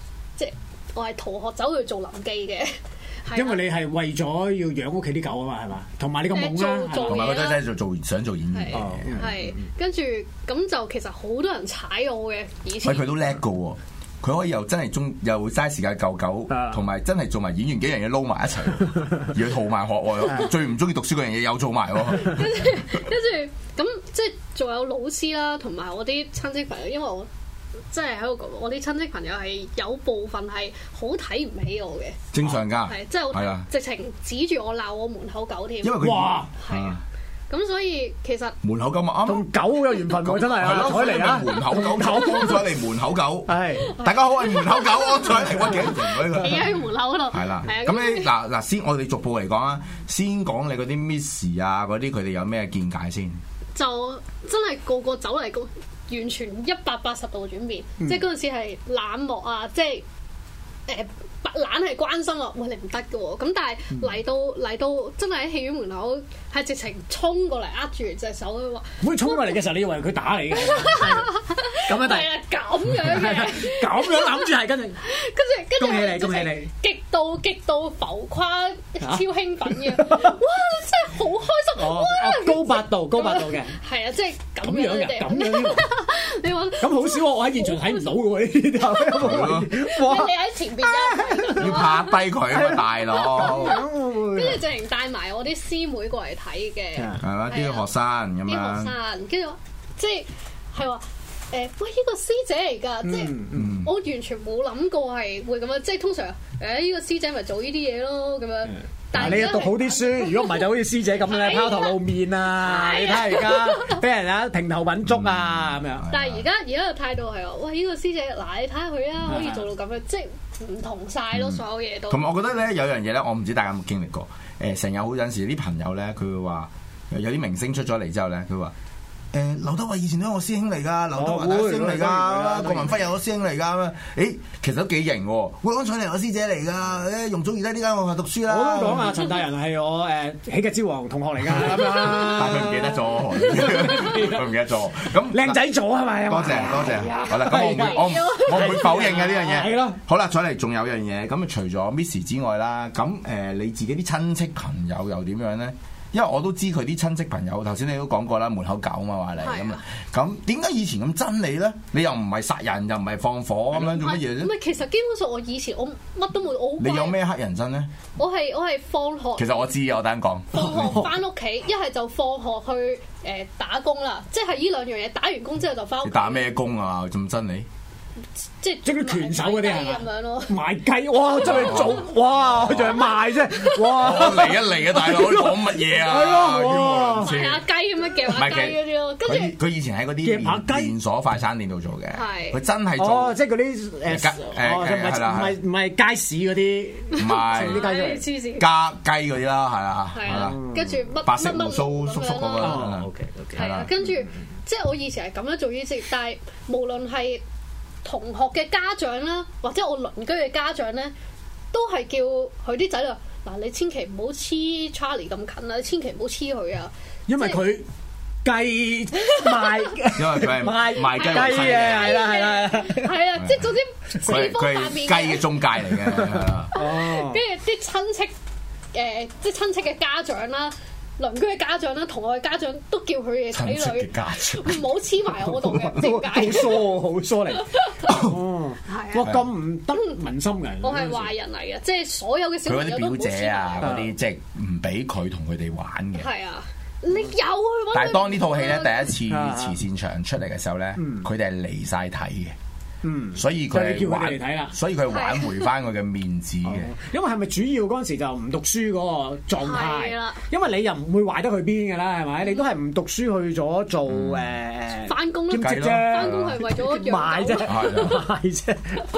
即係我係逃學走去做臨記 嘅，係因啦為你係為咗要養屋企啲狗啊嘛，係嘛？同埋你個夢誒啦，做同埋嘢佢啦真係做做想做演員係哦嘅，嗯係跟住咁就其實好多人踩我嘅以前喂，佢都叻噶喎。佢可以又真係中又嘥時間救狗，啊同埋真係做埋演員幾樣嘢撈埋一齊， 要逃埋學啊喎。最唔中意讀書嗰樣嘢又做埋喎。 跟住咁即係仲有老師啦，同埋我啲親戚朋友，因為我即係喺度講，我啲親戚朋友係有部分係好睇唔起我嘅，正常㗎係即係係好啊直情指住我鬧我門口狗添，因為佢嗯係啊，咁所以其實門口狗咪啱，同狗有緣分喎，真係啊咯，彩嚟啊門口狗， 安彩嚟門口狗，係大家好，我係門口狗，安彩嚟，我幾型 嗰個，企喺門口嗰度， 係啦，係啊咁你嗱嗱先，我哋逐步嚟講啊，先講你嗰啲 miss 啊，嗰啲佢哋有咩見解 先？就真係個個走嚟個完全一百八十度轉變，嗯即係嗰陣時係冷漠啊，即係誒白懶係關心啊，喂你唔得嘅喎，咁但係嗯嚟到嚟到真係喺戲院門口係直情衝過嚟握住隻手佢話，每衝過嚟嘅時候，你以為佢打你嘅，咁樣係啊咁樣嘅， 咁樣諗住 係跟住。跟住跟住恭喜你係直情恭喜你極度極度浮誇，超啊興奮嘅， 哇！真係好開心，哇！哦哦高八度，高八度嘅。 係啊，即係咁咁樣樣你嘅，哋咁樣嘅， 你揾咁好少喎我喺現場睇唔到嘅喎呢你啲頭，哇！你喺前邊啊有人睇要拍低佢啊嘛，大佬， 跟住直情帶埋我啲師妹過嚟睇嘅，啊係嘛？啲學生咁啲學樣，生，跟住我即係係話誒，喂，呢個師姐嚟嗯㗎，即係我完全冇諗過係會咁樣，即係通常誒呢個師姐咪做呢啲嘢咯咁樣。但嗯嗱，係你而要家讀好係啲 書，如果唔係就好似師姐咁咧拋頭露面啊！你睇下 而家俾人啊平頭品足啊咁樣。但係而家而家嘅態度係話，喂，呢個師姐，嗱，你睇下佢啊，可以做到咁樣，即係唔同晒嗯咯，所有嘢都。同埋我覺得咧有樣嘢咧，我唔知大家有冇經歷過。誒，成日好有陣時啲朋友咧，佢會話有有啲明星出咗嚟之後咧，佢話誒劉德華以前都係我師兄嚟㗎，劉德華都係師兄嚟㗎，郭文輝又我師兄嚟㗎咁樣。誒，其實都幾型喎。喂，安彩玲我師姐嚟㗎，誒容祖兒咧呢間我學校讀書啦。我都講啊，陳大人係我誒喜劇之王同學 嚟㗎咁樣啦。但係佢唔記得咗，佢唔記得咗。咁靚仔咗係咪啊多謝多謝，好啦，咁我唔會我唔我唔會否認嘅呢樣嘢。哎係咯。好啦，再嚟仲有樣嘢，咁啊除咗 Miss 之外啦，咁誒你自己啲親戚朋友又點樣咧？因為我都知佢啲親戚朋友，頭先你都講過啦，門口狗嘛話你咁啊，咁點解以前咁憎你咧？你又唔係殺人，又唔係放火咁樣做乜嘢唔啫？係，其實基本上我以前我乜都冇，我好乖你有咩黑人憎咧？我係我係放學。其實我知嘅，我等陣講。哦翻屋企，一係就放學去誒、呃打工啦，即係呢兩樣嘢。打完工之後就翻屋你企，打咩工啊？咁憎你？即係即係啲拳手嗰啲係嘛咁樣咯。賣雞，哇！真係做，哇！佢仲係賣啫，哇！我哦嚟一嚟嘅啊大佬，你講乜嘢啊？哦係啊咯哇冤枉賣人下雞咁樣夾唔下係雞嘅嗰啲咯，跟佢住佢以前喺嗰啲連連鎖快餐店度做嘅，係佢真係做哦，即係嗰啲誒吉誒哦就唔係係啦唔係唔係街市嗰啲，唔啲係街黐線，加雞嗰啲啦，係啦，係係啊啦，，跟住乜白色乜毛乜須咁叔叔樣嗰啦，個啦係係啦啊，，跟住即係我以前係咁樣做呢啲，但係無論係同學嘅家長啦，或者我鄰居嘅家長咧，都係叫佢啲仔女嗱，你千祈唔好黐 Charlie 咁近啦，你千祈唔好黐佢啊！因為佢雞 賣，因為佢 係賣賣雞肉雞生嘅，係嘅，啦係啦，係啊，即係總之四佢係方佢八係面雞嘅中介嚟嘅，係 啦哦跟住啲親戚誒、呃即係親戚嘅家長啦、鄰居嘅家長啦、同學嘅家長都叫佢哋仔親戚嘅女家長。唔好黐埋我度嘅，唔知好點解？疏好疏離，哦，係哇啊，咁唔得民心嘅，我係壞人嚟嘅，即係所有嘅小佢朋嗰友啲都唔好表姐黐啊，埋嗰啲即係唔俾佢同佢哋玩嘅我。。係啊，你有去揾佢？但係當呢套戲咧第一次啊慈善場出嚟嘅時候咧，嗯佢哋係離晒睇嘅。嗯。所以佢係就係叫佢哋嚟睇啦哦挽，所以佢係挽回翻佢嘅面子嘅。因為係咪主要嗰陣時就唔讀書嗰個狀係態啦？嗯因為你又唔會壞得去邊㗎啦，係咪？你都係唔讀書去咗做誒翻嗯工啦兼職啫，翻工係為咗養狗賣啫，係 賣啫。